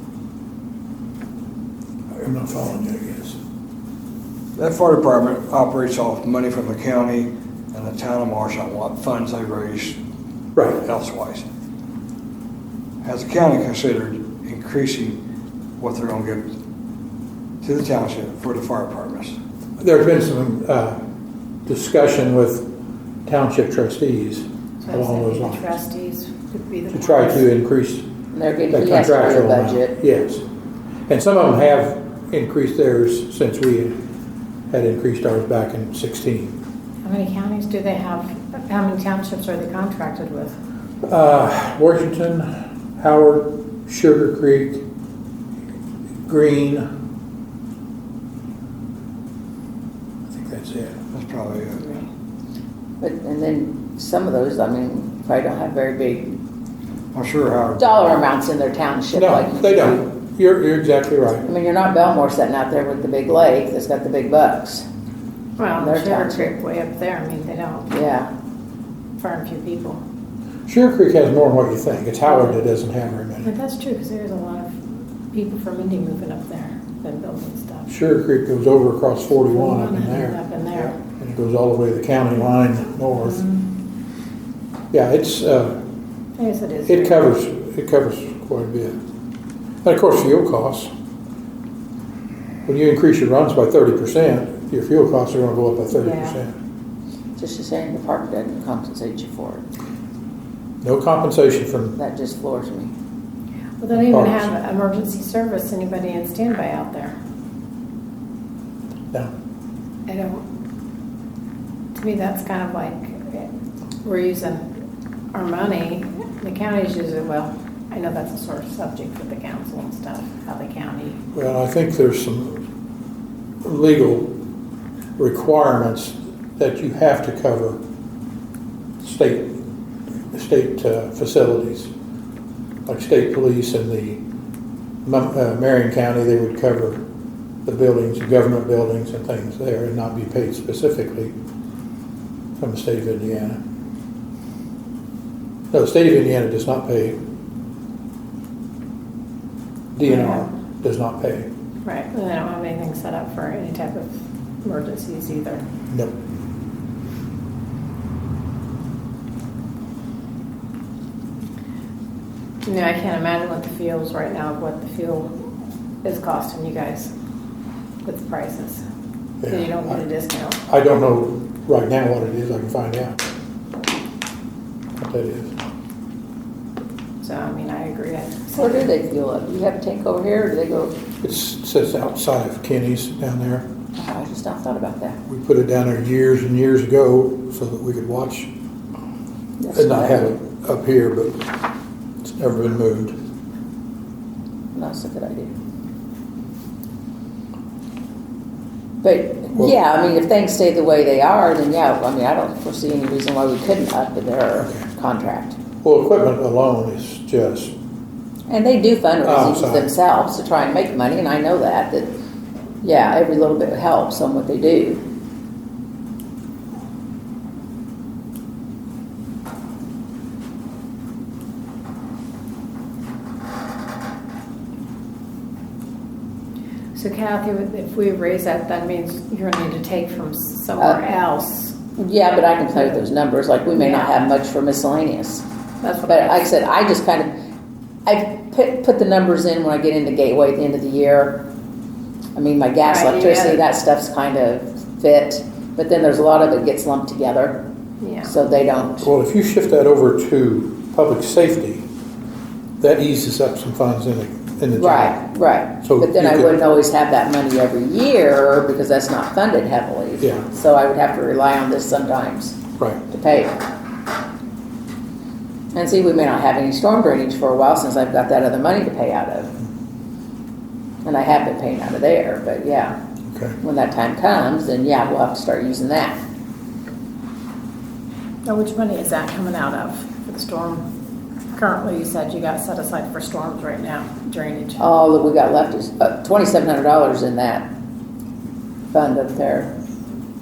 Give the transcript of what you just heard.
I'm not following you, I guess. that fire department operates off money from the county and the town of Marshall, what funds they raise Right. elsewise. Has the county considered increasing what they're gonna give to the township for the fire departments? There's been some uh, discussion with township trustees So I was along those thinking the lines Trustees could be the. to try ones. to increase They're the getting, he has part of contractual the amount. budget. Yes. And some of them have increased theirs since we had increased ours back in 16. How many counties do they have? How many townships are they contracted with? Uh, Washington, Howard, Sugar Creek, Green. I think that's it. That's probably it. But, and then some of those, I mean, probably don't have very big I'm sure Howard. dollar amounts in their township. No, like- they don't. You're, you're exactly right. I mean, you're not Belmore sitting out there with the big lake that's got the big bucks. Well, Their Sugar township. Creek way up there, I mean, they don't, Yeah, farm few people. Sugar Creek has more than what you think. It's Howard that doesn't have very many. But that's true, because there's a lot of people from Indy moving up there, been building stuff. Sugar Creek goes over across forty-one up in there, Up in there. and it goes all the way to the county line north. Yeah, it's, uh, Yes, it is. it covers, it covers quite a bit. And of course, fuel costs. When you increase your runs by thirty percent, your fuel costs are gonna go up by thirty percent. just as saying the park doesn't compensate you for it. No compensation from, That just floors me. Well, they don't even Parks. have emergency service, anybody in standby out there. no. I don't, to me, that's kind of like, we're using our money, the county's using, well, I know that's a sort of subject with the council and stuff, how the county, Well, I think there's some legal requirements that you have to cover state, state uh, facilities, like state police and the Mon- uh, Marion County, they would cover the buildings, government buildings and things there and not be paid specifically from the state of Indiana. No, the state of Indiana does not pay. DNR does not pay. right, and they don't have anything set up for any type of emergencies either. Nope. You know, I can't imagine what the fuels right now, what the fuel is costing you guys with the prices. So you don't get a discount. I don't know right now what it is, I can find out. What that is. So, I mean, I agree. I- Where do they fuel up? Do you have a tank over here or do they go? It's, sits outside of Kenny's down there. I just not thought about that. We put it down there years and years ago so that we could watch That's and not what I- have it up here, but it's never been moved. That's a good idea. But, Well- yeah, I mean, if things stay the way they are, then yeah, I mean, I don't foresee any reason why we couldn't up their Okay. contract. Well, equipment alone is just, And they do Oh, fundraising sorry. themselves to try and make money, and I know that, that, yeah, every little bit helps on what they do. So Kathy, if we raise that, that means you're gonna need to take from somewhere Uh, else. Yeah, but I can play with those numbers, like, we may not have much for miscellaneous. That's what But like I I, said, I just kind of, I put, put the numbers in when I get into Gateway at the end of the year. I mean, my gas, Right, you electricity, added- that stuff's kind of fit, but then there's a lot of it gets lumped together, yeah. so they don't. well, if you shift that over to public safety, that eases up some funds in the, in the. general. Right, right. So But then you I could- wouldn't always have that money every year because that's not funded heavily. Yeah. So I would have to rely on this sometimes Right. to pay. it. And see, we may not have any storm drainage for a while since I've got that other money to pay out of. And I have been paying out of there, but yeah, Okay. when that time comes, then yeah, we'll have to start using that. Now, which money is that coming out of for the storm? Currently, you said you got set aside for storms right now, drainage. All that we got left is uh, twenty-seven hundred dollars in that fund up there.